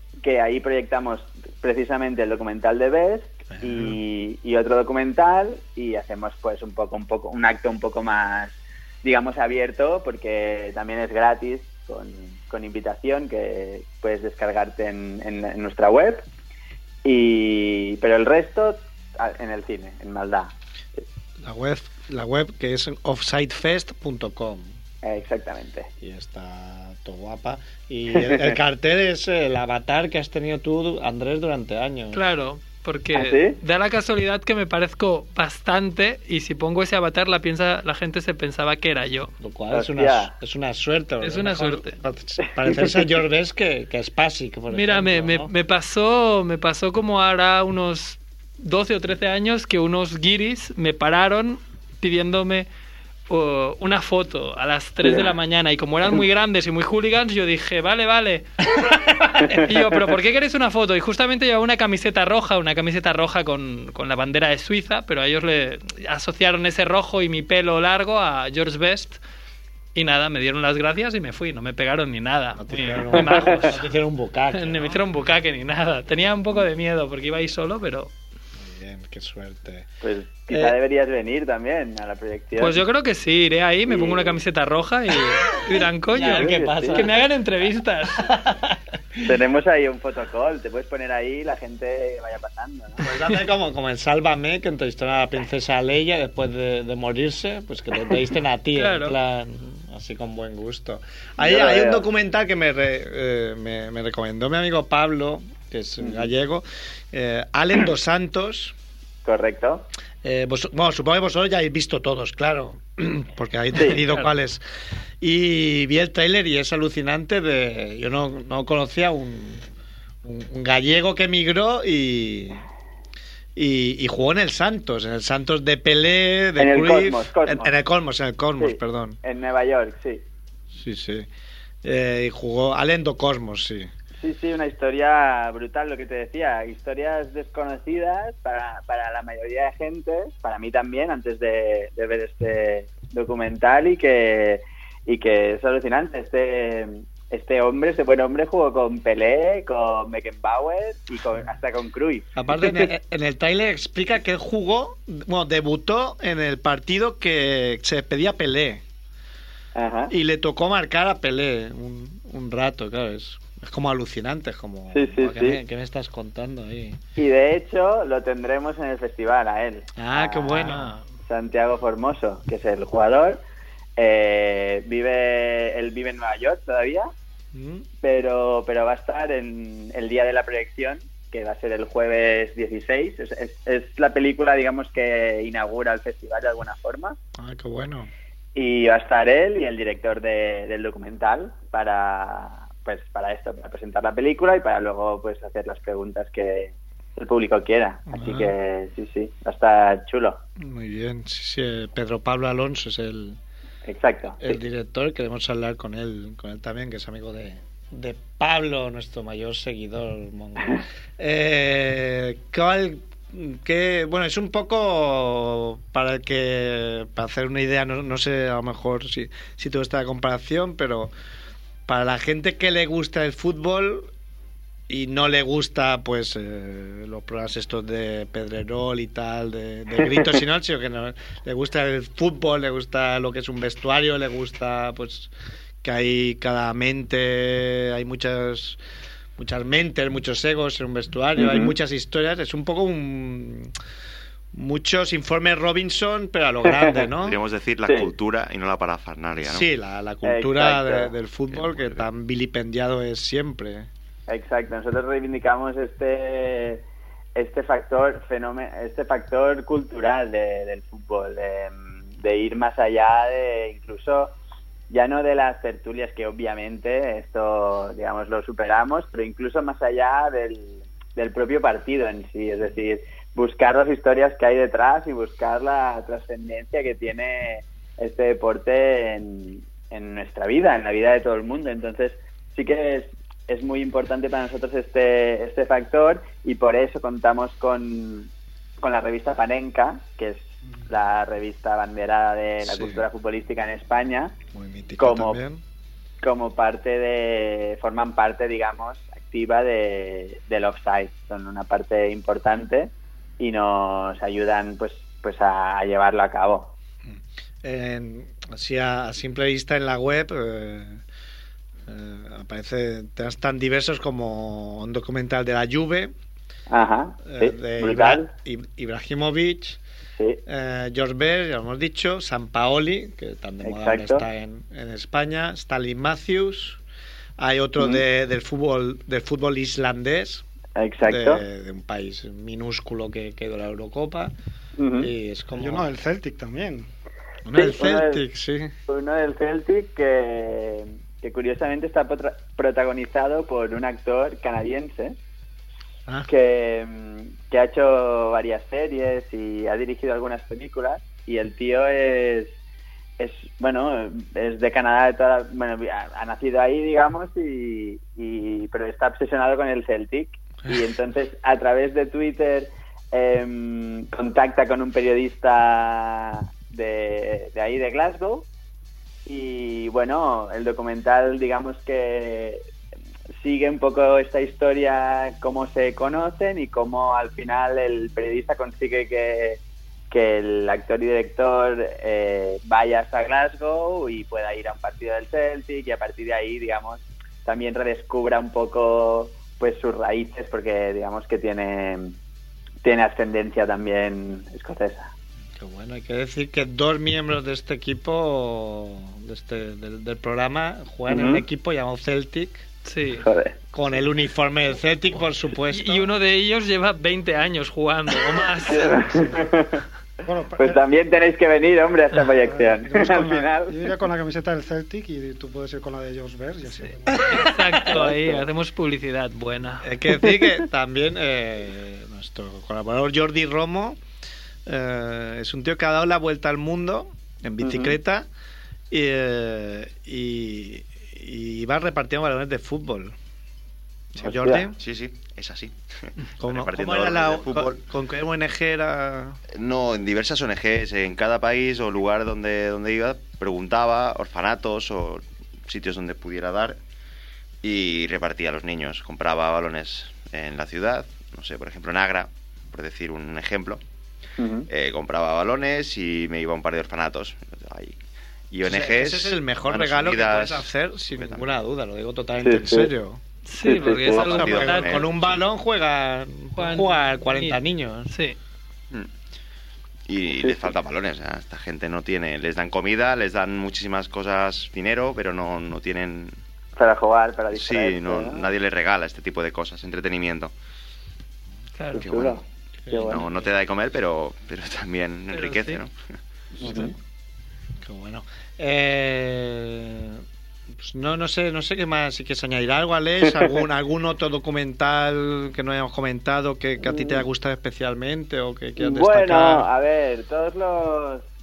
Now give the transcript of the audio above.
que ahí proyectamos precisamente el documental de Best y, y otro documental y hacemos pues un poco un poco un acto un poco más digamos abierto porque también es gratis con, con invitación que puedes descargarte en, en- en nuestra web y pero el resto a- en el cine en Maldá La web, la web que es offsitefest.com. eh, exactamente y está todo guapa Y el, el cartel es el avatar que has tenido tú, Andrés, durante años. Claro, porque ¿Ah, sí? da la casualidad que me parezco bastante y si pongo ese avatar la piensa la gente se pensaba que era yo. Lo cual es una, es una suerte. Es una Mejor suerte. pa- Parecerse a Jordés que, que a Spasic, por Mira, me, ejemplo, me, me pasó me pasó como ahora unos 12 o 13 años que unos guiris me pararon pidiéndome oh, una foto a las 3 de la mañana y como eran muy grandes y muy hooligans yo dije, vale, vale. Y yo, pero ¿por qué queréis una foto? Y justamente llevaba una camiseta roja, una camiseta roja con, con la bandera de Suiza, pero a ellos le asociaron ese rojo y mi pelo largo a George Best. Y nada, me dieron las gracias y me fui. No me pegaron ni nada. Muy- hicieron- muy majos. no te hicieron un bucaque, Ni me hicieron bucaque ni nada. Tenía un poco de miedo porque iba ahí solo, pero... ¿no? Bien, qué suerte. pues quizá Eh. deberías venir también a la proyección Pues yo creo que sí, iré ahí, me pongo una camiseta roja y, y dirán, coño, Ya, ¿qué que- pasa? que me hagan entrevistas. tenemos ahí un fotocall te puedes poner ahí y la gente vaya pasando ¿no? Pues hace como, como en Sálvame, que entrevistaron a la princesa Leia después de, de morirse, pues que te entrevisten a ti, Claro. en plan, así con buen gusto. Hay, Yo lo hay un veo. documental que me, re- eh, me, me recomendó mi amigo Pablo, que es gallego, eh, Allen dos Santos. Eh, Correcto. bueno, supongo que vosotros ya habéis visto todos, claro, porque habéis decidido claro. cuáles. Y vi el tráiler y es alucinante. De, yo no, no conocía un, un- un gallego que emigró y, y, y jugó en el Santos, en el Santos de Pelé, de En el Cruyff, Cosmos, En, Cosmos. en el Cosmos, en el Cosmos, Sí. perdón. En Nueva York, sí. Sí, sí. Eh, y jugó Alendo Cosmos, sí. Sí, sí, una historia brutal, lo que te decía. Historias desconocidas para, para la mayoría de gente, para mí también, antes de, de ver este documental y que, y que es alucinante. Este, este hombre, este buen hombre, jugó con Pelé, con Beckenbauer y con, hasta con Cruyff. Aparte, en el, en el tráiler explica que él jugó, bueno, debutó en el partido que se pedía Pelé. Ajá. Y le tocó marcar a Pelé un, un rato, claro, es, es como alucinante, es como... Sí, sí, ¿qué, sí. Me, qué me estás contando ahí? Y de hecho, lo tendremos en el festival a él. Ah, qué A bueno. Santiago Formoso, que es el jugador. Eh, vive, él vive en Nueva York todavía, Mm. pero, pero va a estar en el día de la proyección, que va a ser el jueves 16. Es, es- es la película, digamos, que inaugura el festival de alguna forma. Ah, qué bueno. Y va a estar él y el director de- del documental para, pues, para esto, para presentar la película y para luego pues hacer las preguntas que el público quiera. Así Ah. que sí, sí, va a estar chulo. Muy bien, sí, sí, eh, Pedro Pablo Alonso es el, Exacto. el director, queremos hablar con él, con él también, que es amigo de, de Pablo, nuestro mayor seguidor. mongo. Eh, ¿cuál- qué- bueno, es un poco para el que, para hacer una idea, no, no sé a lo mejor si, si tuvo esta comparación, pero para la gente que le gusta el fútbol y no le gusta pues eh, los programas estos de Pedrerol y tal de, de gritos y no sino que no, le gusta el fútbol le gusta lo que es un vestuario le gusta pues que hay cada mente hay muchas muchas mentes muchos egos en un vestuario hay Ujú. muchas historias es un poco un muchos informes Robinson pero a lo grande no Podríamos decir la Sí. cultura y no la parafernalia, ¿no? sí la, la cultura de- Exacto. del fútbol que tan vilipendiado es siempre Exacto, nosotros reivindicamos este este factor fenómeno, este factor cultural de- del fútbol, de, de ir más allá de incluso ya no de las tertulias que obviamente esto digamos lo superamos, pero incluso más allá del, del propio partido en sí, es decir, buscar las historias que hay detrás y buscar la trascendencia que tiene este deporte en, en nuestra vida, en la vida de todo el mundo. Entonces, sí que es, es muy importante para nosotros este, este factor y por eso contamos con, con la revista Panenka, que es la revista banderada de la Mm. Sí. cultura futbolística en España, muy mítico Como- también como parte de, forman parte, digamos, activa de, del offside, son una parte importante y nos ayudan pues, pues a, a llevarlo a cabo. en- así a, a simple vista en la web eh, eh, aparece temas tan diversos como un documental de la Juve Ajá, eh, sí, de brutal, Ibra- Ib- Ibrahimovic sí. eh, George Best, ya lo hemos dicho Sampaoli que tan de moda ahora Exacto. está en, en España Stalin Matthews hay otro Ujú. de- del fútbol del fútbol islandés Exacto. de, de un país minúsculo que quedó la Eurocopa Ujú. y es como Yo no, el Celtic también. Uno del Sí, uno del- Celtic sí Uno del Celtic que, que curiosamente está potra- protagonizado por un actor canadiense Ah. Eh, que, mm, que ha hecho varias series y ha dirigido algunas películas y el tío es es bueno es de Canadá de toda la- bueno ha, ha nacido ahí digamos y, y- pero está obsesionado con el Celtic y entonces a través de Twitter em, contacta con un periodista de, de ahí de Glasgow y bueno el documental digamos que sigue un poco esta historia, cómo se conocen y cómo al final el periodista consigue que, que el actor y director eh, vaya hasta Glasgow y pueda ir a un partido del Celtic y a partir de ahí, digamos, también redescubra un poco pues sus raíces porque digamos que tiene, tiene ascendencia también escocesa. Qué bueno, hay que decir que dos miembros de este equipo, de este, del, del programa, juegan en un Ujú. equipo llamado Celtic. Sí. Con el uniforme del Celtic, por supuesto. Y uno de ellos lleva 20 años jugando o más. Pues también tenéis que venir, hombre, a esta proyección. Iremos Al Pues con la- final. yo iría con la camiseta del Celtic y tú puedes ir con la de Josh Bears y así. Exacto, ahí hacemos publicidad buena. Hay que decir que también eh, nuestro colaborador Jordi Romo eh, es un tío que ha dado la vuelta al mundo en bicicleta y, eh, y, y va repartiendo balones de fútbol. ¿Sí, Jordi? Sí, sí, es así. ¿Cómo, Repartiendo cómo era la- balones de fútbol. con, con qué ONG era? No, en diversas ONGs, en cada país o lugar donde, donde iba, preguntaba, orfanatos o sitios donde pudiera dar y repartía a los niños. Compraba balones en la ciudad, no sé, por ejemplo en Agra, por decir un ejemplo. Eh, compraba balones y me iba a un par de orfanatos. Ahí. Y O sea, ONGs. ese es el mejor Manos regalo Unidas, que puedes hacer, sin ninguna duda, lo digo totalmente Sí, en sí. serio. Sí, Sí, porque sí, es sí. algo O sea, porque importante. Con un balón juega, juega 40 niños. Sí. Y les faltan balones. ¿eh? Esta gente no tiene. Les dan comida, les dan muchísimas cosas, dinero, pero no, no tienen. Para jugar, para Sí, distraerse, no, ¿no? nadie les regala este tipo de cosas, entretenimiento. Claro. Qué bueno. No, no te da de comer, pero, pero también enriquece, sí. ¿no? Qué bueno. Eh, pues no, no sé, no sé qué más. Si quieres añadir algo, Alex, algún, algún otro documental que no hayamos comentado que, que a ti te haya gustado especialmente o que quieras Bueno, destacar. a ver, todos los